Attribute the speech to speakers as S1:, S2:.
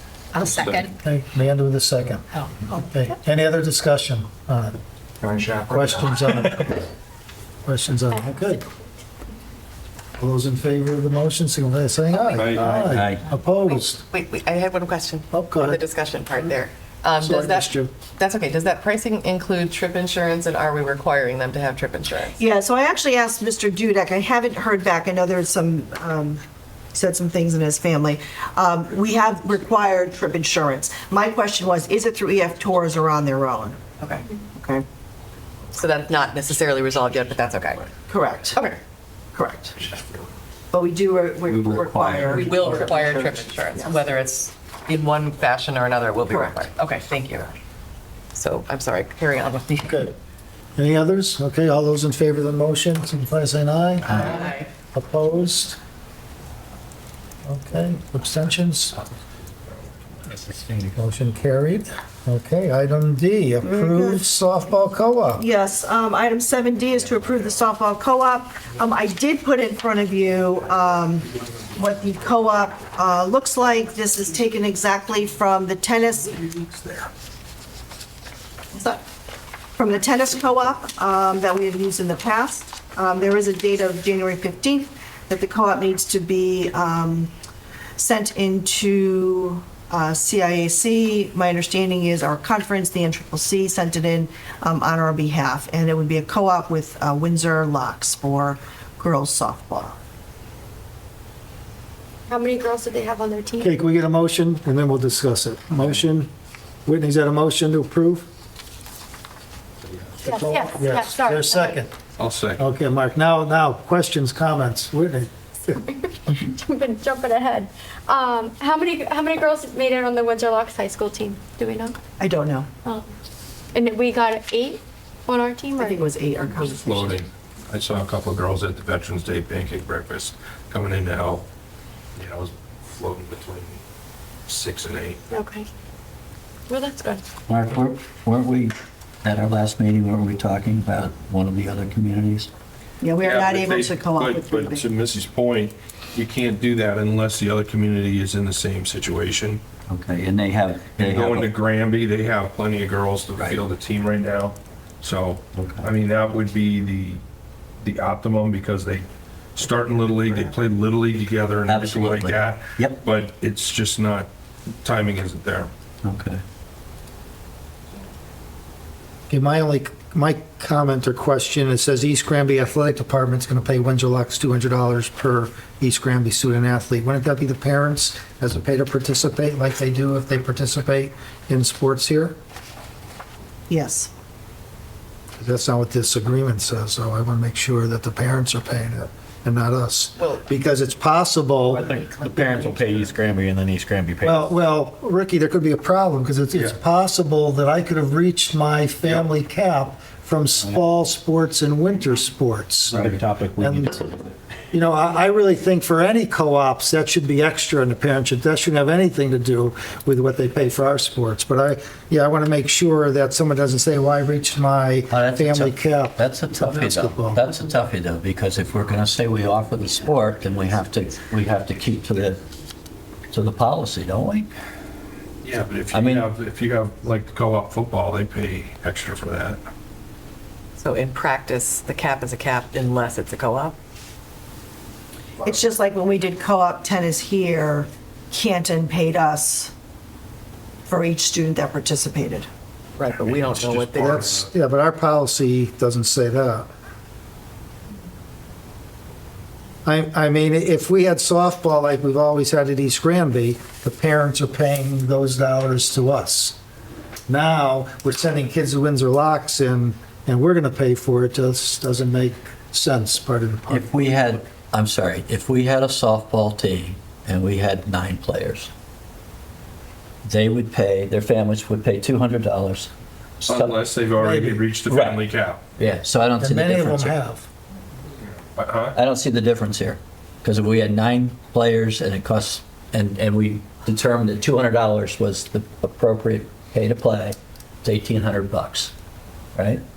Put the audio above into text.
S1: I'll second.
S2: Okay, Leander with a second.
S1: Oh, oh,
S2: Okay, any other discussion on it?
S3: Going shopping.
S2: Questions on it? Questions on it? Good. All those in favor of the motion, signify by saying aye.
S3: Aye.
S4: Aye.
S2: Opposed?
S5: Wait, wait, I had one question.
S2: Oh, go
S5: On the
S2: ahead.
S5: discussion part there. Um,
S2: Sorry,
S5: does that-
S2: missed you.
S5: That's okay. Does that pricing include trip insurance and are we requiring them to have trip insurance?
S6: Yeah, so I actually asked Mr. Dudek, I haven't heard back, I know there's some, um, said some things in his family. Um, we have required trip insurance. My question was, is it through EF Tours or on their own?
S5: Okay.
S6: Okay,
S5: So that's not necessarily resolved yet, but that's okay.
S6: correct,
S5: Okay.
S6: correct. But we do re- we
S4: We require.
S6: require.
S5: We will require trip insurance, whether it's in one fashion or another, it will be
S6: Correct.
S5: required. Okay, thank you. So I'm sorry, carry on with the.
S2: Good. Any others? Okay, all those in favor of the motion, signify by saying aye.
S5: Aye.
S2: Opposed? Okay, abstentions? Motion carried. Okay, item D, approved softball co-op.
S6: Yes, um, item 7D is to approve the softball co-op. Um, I did put in front of you um, what the co-op uh, looks like. This is taken exactly from the tennis from the tennis co-op um, that we have used in the past. Um, There is a date of January 15th that the co-op needs to be um, sent into uh, CIAC. My understanding is our conference, the NCCC, sent it in um, on our behalf, and it would be a co-op with uh, Windsor Locks for girls softball.
S7: How many girls do they have on their team?
S2: Okay, can we get a motion and then we'll discuss it? Motion, Whitney's got a motion to approve?
S7: Yes, yes, yes,
S2: Yes,
S7: sorry.
S2: there's second.
S3: I'll second.
S2: Okay, Mark, now, now, questions, comments, Whitney?
S7: We've been jumping ahead. Um, how many, how many girls made it on the Windsor Locks High School team? Do we know?
S6: I don't know.
S7: Um, And we got eight on our team,
S6: I think it
S7: right?
S6: was eight or conversation.
S3: Floating. I saw a couple of girls at the Veterans Day pancake breakfast coming in to help. Yeah, I was floating between six and eight.
S7: Okay. Well, that's good.
S4: Mark, weren't weren't we, at our last meeting, weren't we talking about one of the other communities?
S6: Yeah, we are
S3: Yeah,
S6: not
S3: but
S6: able
S3: they-
S6: to co-op
S3: but-
S6: with
S3: But to
S6: Ruby.
S3: Missy's point, you can't do that unless the other community is in the same situation.
S4: Okay, and they have, they
S3: And
S4: have,
S3: going to
S4: a-
S3: Granby, they have plenty of girls to
S4: Right.
S3: field a team right now. So,
S4: Okay.
S3: I mean, that would be the, the optimum because they start in Little League, they play Little League together and everything like
S4: Absolutely.
S3: that.
S4: Yep.
S3: But it's just not, timing isn't there.
S4: okay.
S2: Okay, my only, my comment or question, it says East Granby Athletic Department's going to pay Windsor Locks $200 per East Granby student athlete. Wouldn't that be the parents as a pay to participate, like they do if they participate in sports here?
S6: Yes.
S2: That's not what this agreement says, so I want to make sure that the parents are paying it and not us.
S5: Well-
S2: Because it's possible,
S8: I think the parents will pay East Granby and then East Granby pays.
S2: well, well, Ricky, there could be a problem because it's, it's
S3: Yeah.
S2: possible that I could have reached my family cap from fall sports and winter sports.
S8: Another topic we
S2: And-
S8: need to.
S2: You know, I, I really think for any co-ops, that should be extra and the parents should, that shouldn't have anything to do with what they pay for our sports. But I, yeah, I want to make sure that someone doesn't say, well, I reached my
S4: Oh, that's a
S2: family
S4: tough-
S2: cap.
S4: That's a toughie though.
S2: Basketball.
S4: That's a toughie though, because if we're going to say we offer the sport, then we have to, we have to keep to the, to the policy, don't we?
S3: Yeah, but if
S4: I
S3: you
S4: mean-
S3: have, if you have like co-op football, they pay extra for that.
S5: So in practice, the cap is a cap unless it's a co-op?
S6: It's just like when we did co-op tennis here, Canton paid us for each student that participated.
S5: Right, but we don't know what they are.
S2: That's, yeah, but our policy doesn't say that. I, I mean, if we had softball like we've always had at East Granby, the parents are paying those dollars to us. Now, we're sending kids to Windsor Locks and, and we're gonna pay for it, just doesn't make sense, part of the part.
S4: If we had, I'm sorry, if we had a softball team and we had nine players, they would pay, their families would pay $200. So-
S3: Unless they've already
S2: Maybe.
S3: reached the
S4: Right.
S3: family cap.
S4: Yeah, so I don't see
S2: And
S4: the
S2: many of them
S4: difference. here.
S2: have.
S3: Uh-huh.
S4: I don't see the difference here. Because if we had nine players and it costs, and, and we determined that $200 was the appropriate pay to play, it's 1,800 bucks, right?